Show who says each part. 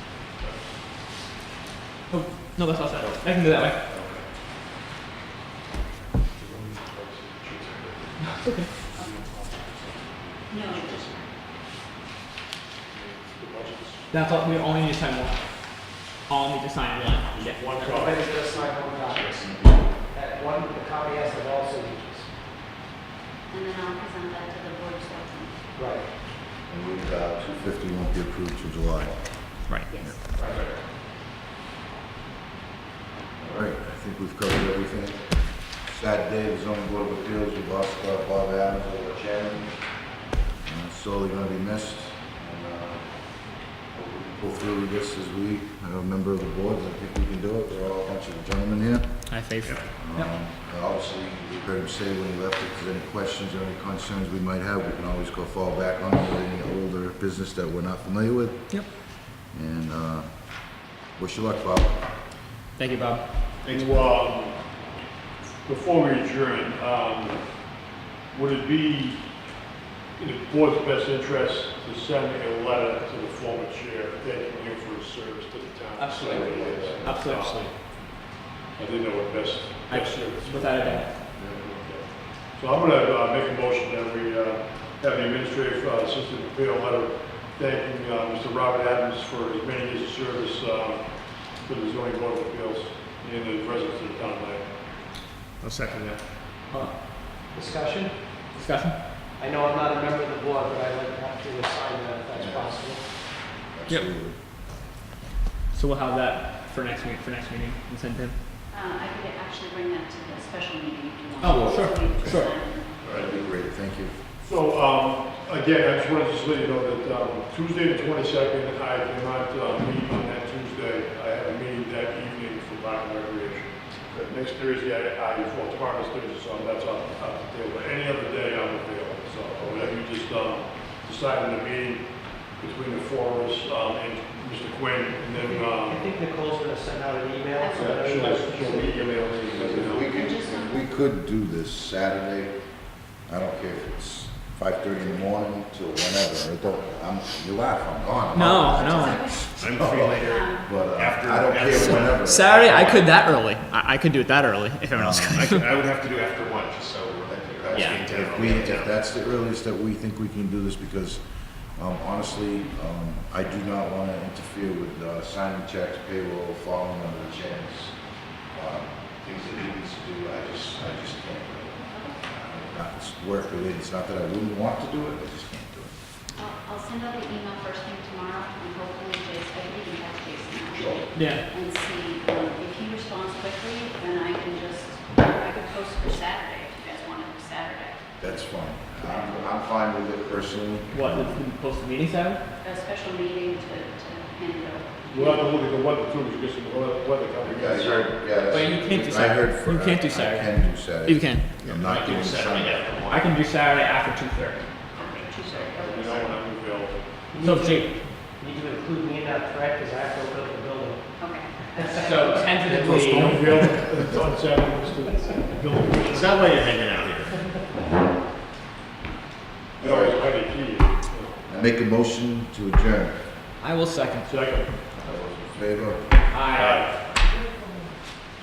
Speaker 1: Oh, no, that's all set. I can do that way. Okay.
Speaker 2: No,
Speaker 3: The budgets.
Speaker 1: That's all. We only need to sign one. All need to sign one. Yeah.
Speaker 3: One
Speaker 4: But
Speaker 3: copy.
Speaker 4: it's just my own copies. That one, the copy has the all signatures.
Speaker 2: and then I'll present that to the board of selectmen.
Speaker 4: Right.
Speaker 5: And we, uh, 250 won't be approved till July.
Speaker 1: Right.
Speaker 2: Yes.
Speaker 4: Right.
Speaker 5: All right, I think we've covered everything. Sad day, the zoning board of appeals, we lost uh, Bob Adams, our chairman. Uh, Sorely gonna be missed. And, uh, Pull through this as we, a member of the board, I think we can do it. We're all a bunch of gentlemen here.
Speaker 1: I think. Yep.
Speaker 5: Um, Obviously, you heard him say when he left, if there's any questions or any concerns we might have, we can always go fall back on with any older business that we're not familiar with.
Speaker 1: Yep.
Speaker 5: And uh, wish you luck, Bob.
Speaker 1: Thank you, Bob.
Speaker 3: Thanks, Bob. um, Before we adjourn, um, would it be in the board's best interest to send a letter to the former chair thanking him for his service to the town?
Speaker 1: Absolutely. Absolutely.
Speaker 3: I think that would best,
Speaker 1: I-
Speaker 3: best serve.
Speaker 1: Without a doubt.
Speaker 3: So I'm gonna uh, make a motion that we uh, have the administrative uh, assistant prepare a letter thanking uh, Mr. Robert Adams for his many years of service uh, to the zoning board of appeals and the residents of the town of Dayton.
Speaker 6: I'll second that.
Speaker 1: Uh,
Speaker 4: Discussion?
Speaker 1: discussion.
Speaker 4: I know I'm not a member of the board, but I'd like to have to assign that if that's possible.
Speaker 5: Absolutely.
Speaker 1: So we'll have that for next week. For next meeting, and send to him.
Speaker 2: Uh, I could actually bring that to the special meeting if you want.
Speaker 1: Oh, well, sure,
Speaker 2: So we can
Speaker 1: sure.
Speaker 2: sign it.
Speaker 5: That'd be great, thank you.
Speaker 3: So, um, again, I just wanted to just let you know that, um, Tuesday the twenty-second, I cannot, uh, meet on that Tuesday. I have a meeting that evening for Park and Recreation. But next Thursday, I, I, well, tomorrow's Thursday, so that's off, off the table. But any other day, I'm available, so whatever you just, um, decide in the meeting between the four of us, um, and Mr. Quinn, and then,
Speaker 4: I
Speaker 3: um,
Speaker 4: think Nicole's gonna send out an email. so
Speaker 3: yeah,
Speaker 4: that
Speaker 3: she'll,
Speaker 4: everybody can
Speaker 3: she'll
Speaker 4: see.
Speaker 3: meet you, mail me, let me
Speaker 5: If we
Speaker 3: know.
Speaker 5: could, if we could do this Saturday, I don't care if it's five thirty in the morning till whenever, it don't, I'm, you laugh, I'm gone. I'm out.
Speaker 1: no.
Speaker 6: I'm free later.
Speaker 2: Um,
Speaker 5: But uh,
Speaker 6: After-
Speaker 5: I don't care
Speaker 6: after-
Speaker 5: whenever.
Speaker 1: Saturday, I could that early. I, I could do it that early if everyone else could.
Speaker 6: I, could- I would have to do after lunch, so uh, that's
Speaker 1: Yeah.
Speaker 6: being down.
Speaker 5: If we, if that's the earliest that we think we can do this, because, um, honestly, um, I do not wanna interfere with, uh, signing checks, payroll, following under the checks. um, Things that he needs to do, I just, I just can't. Not, it's work related, it's not that I wouldn't want to do it, I just can't do it.
Speaker 2: I'll, I'll send out the email first thing tomorrow, and hopefully Jason, I can contact Jason
Speaker 5: Sure.
Speaker 2: actually,
Speaker 1: Yeah.
Speaker 2: and see, um, if he responds quickly, then I can just, I could post for Saturday, if you guys want it for Saturday.
Speaker 5: That's fine. I'm, I'm fine with it personally.
Speaker 1: What? the- the- Post the meeting Saturday?
Speaker 2: A special meeting to, to hand it over.
Speaker 3: We'll have to look at the weather too, because the weather, weather coming.
Speaker 5: Yeah, I heard, yeah. that's-
Speaker 1: But you can't do
Speaker 5: I
Speaker 1: Saturday.
Speaker 5: heard. for-
Speaker 1: You can't do
Speaker 5: I
Speaker 1: Saturday.
Speaker 5: can do Saturday.
Speaker 1: You can.
Speaker 5: I'm not doing Sunday.
Speaker 1: I can do Saturday after two thirty.
Speaker 2: Okay, two
Speaker 3: So,
Speaker 2: thirty.
Speaker 3: you know, when I'm available.
Speaker 1: So Jake.
Speaker 4: You Need to include me in that threat, because I have to open up the building.
Speaker 2: Okay.
Speaker 1: So tentatively,
Speaker 3: It's on Saturday, it's the the building.
Speaker 6: It's not why you're hanging out here.
Speaker 3: You know, it's quite a key.
Speaker 5: I Make a motion to adjourn.
Speaker 1: I will second.
Speaker 3: Second.
Speaker 5: All those in favor?
Speaker 1: Aye.